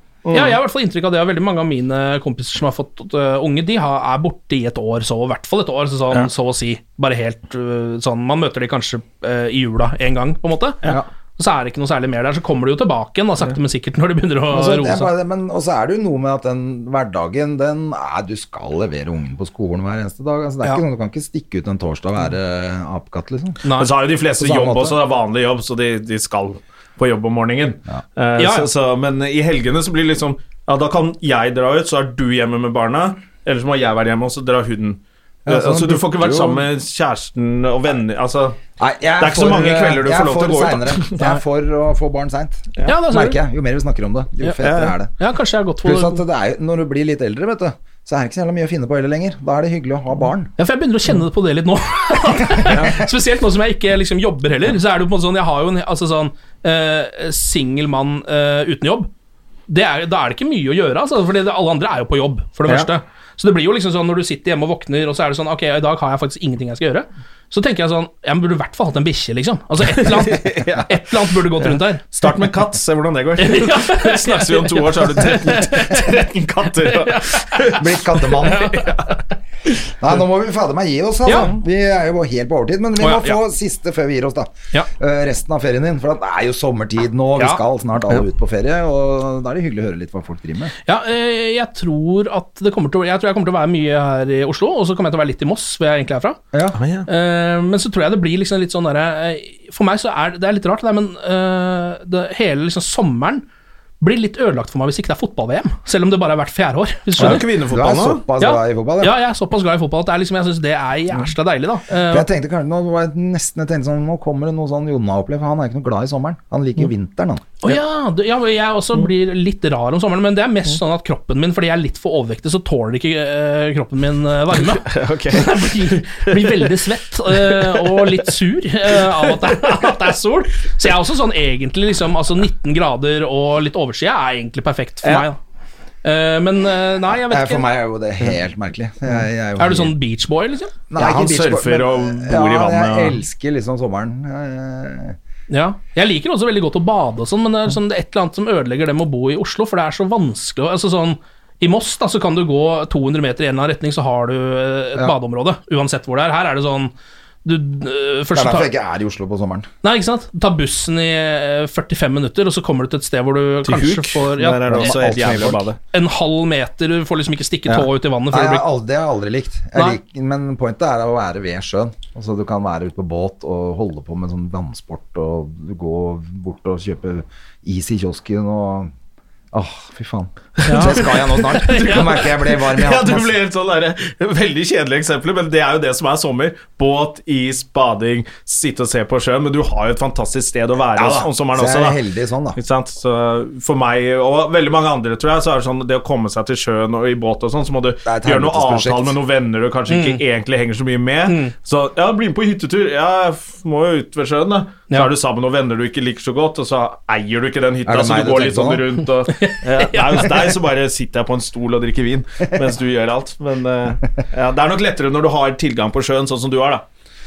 Ja, jeg har i hvert fall inntrykk av det. og Veldig mange av mine kompiser som har fått øh, unge, de har, er borte i et år, så i hvert fall et år, så, sånn, så å si. Bare helt øh, sånn Man møter de kanskje øh, i jula en gang, på en måte. Ja. Og så er det ikke noe særlig mer der. Så kommer de jo tilbake igjen, da, sakte, men sikkert, når de begynner Og å så roe jeg seg. Altså, bare- men- og så er det jo noe med at den hverdagen, den er Du skal levere ungen på skolen hver eneste dag. Altså, det er Ja. ikke sånn, Du kan ikke stikke ut en torsdag og være apekatt, liksom. Nei. Men så har jo de fleste På samme jobb måte. også, det er vanlig jobb, så de, de skal på jobb om morgenen. Eh, Ja, ja. Så, så, men i helgene så blir det liksom Ja, da kan jeg dra ut, så er du hjemme med barna. Eller så må jeg være hjemme, og så drar hun. Ja, Eh, så altså, man du får ikke burde vært jo- sammen med kjæresten og venner Altså, Nei, jeg Det er ikke så for- mange kvelder du jeg får lov er til å for gå ut, da. senere. Jeg er for å få barn seint. Ja, da ser du. Merker jeg. Jo mer vi snakker om det, jo fetere er det. Ja, kanskje jeg har gått for Pluss at det er, jo- når du blir litt eldre, vet du, så er det ikke så jævla mye å finne på heller lenger. Da er det hyggelig å ha barn. Ja, for jeg begynner å kjenne på det litt nå. Spesielt nå som jeg ikke liksom jobber heller. Så er det jo på en måte sånn Jeg har jo en altså sånn eh, singel mann eh, uten jobb. Det er, da er det ikke mye å gjøre, altså, for alle andre er jo på jobb, for det første. Så det blir jo liksom sånn når du sitter hjemme og våkner, og så er det sånn Ok, i dag har jeg faktisk ingenting jeg skal gjøre. Så tenker jeg sånn Jeg burde i hvert fall hatt en bikkje, liksom. Altså et eller annet, et eller annet burde gått rundt her. start med katt, se hvordan det går. Ja. Snakkes vi om to år, så har du 13, 13 katter. Og, Blitt kattemann. Nei, nå må vi fader meg gi oss, altså. Ja. Vi er jo helt på overtid, men vi Å, ja, må få siste før vi gir oss, da. Ja. Eh, resten av ferien din, for det er jo sommertid nå, vi Ja. skal snart alle ut på ferie, og da er det hyggelig å høre litt hva folk driver med. Ja, eh, jeg tror at det kommer til å Jeg tror jeg kommer til å være mye her i Oslo, og så kommer jeg til å være litt i Moss, hvor jeg egentlig er fra. Ja. Eh, men så tror jeg det blir liksom litt sånn derre eh, For meg så er det- det er litt rart, det, der, men eh, det, hele liksom sommeren blir litt ødelagt for meg hvis ikke det er fotball-VM. Selv om det bare er hvert fjerde år. Hvis du Du er jo skjønner. ikke Du er vinnerfotball nå. såpass Ja. glad i fotball, Ja, jeg er såpass glad i fotball at det er liksom, jeg syns det er jævla deilig, da. Eh, Jeg tenkte kanskje, nå var jeg nesten jeg tenkte sånn, nå kommer det noe sånn Jonna opplever, for han er ikke noe glad i sommeren. Han liker Mm. vinteren, han. Å ja, du- ja, jeg også Mm. blir litt rar om sommeren, men det er mest sånn at kroppen min, fordi jeg er litt for overvektig, så tåler ikke eh, kroppen min eh, varme. Jeg blir, blir veldig svett eh, og litt sur eh, av at det, er- at det er sol. Så jeg er også sånn egentlig liksom, altså 19 grader og litt overskya er egentlig perfekt for Ja. meg. Da. Eh, men eh, nei, jeg Eh, vet For ikke. meg er jo det helt merkelig. Jeg, jeg jo Er du helt- sånn beach boy, liksom? Nei, Ja, ikke han beachboy, surfer men- og bor i vannet, Ja, jeg og- elsker liksom sommeren. Jeg- Ja. Jeg liker også veldig godt å bade og sånn, men det er, sånn, det er et eller annet som ødelegger det med å bo i Oslo, for det er så vanskelig å- altså sånn, I Moss da, så kan du gå 200 meter i en eller annen retning, så har du eh, et badeområde, uansett hvor det er. Her er det sånn du, øh, Det først er så derfor tar, jeg ikke er i Oslo på sommeren. nei, ikke sant? Ta bussen i eh, 45 minutter, og så kommer du til et sted hvor du Til kanskje huk. får ja, Der er det også helt alt med jævlig å folk. bade. en halv meter, du får liksom ikke stikke tåa ut i Nei, vannet før jeg har du blir aldri, jeg har aldri likt. Jeg Nei. lik. Men pointet er å være ved sjøen. Altså, du kan være ute på båt og holde på med sånn vannsport og gå bort og kjøpe is i kiosken og Åh, fy faen. Det skal jeg nå snart. Nå merker jeg jeg ble varm i Ja, du hatten. blir helt sånn der, Veldig kjedelige eksempler, men det er jo det som er sommer. Båt, is, bading, sitte og se på sjøen. Men du har jo et fantastisk sted å være da. om sommeren Så jeg også. er Da. heldig sånn, da. Ikke sant? Så for meg og veldig mange andre, tror jeg, så er det sånn det å komme seg til sjøen og i båt og sånn, så må du er et gjøre noe helvetes prosjekt. avtale med noen venner du kanskje ikke egentlig henger så mye med. Så ja, bli med på hyttetur. Ja, jeg f- må jo ut ved sjøen, da. Så Ja. er du sammen med noen venner du ikke liker så godt, og så eier du ikke den hytta, Er det så meg du du går litt tenker sånn på rundt og ja, Nei, hos deg så bare sitter jeg på en stol og drikker vin mens du gjør alt. Men eh, ja, det er nok lettere når du har tilgang på sjøen, sånn som du har, da.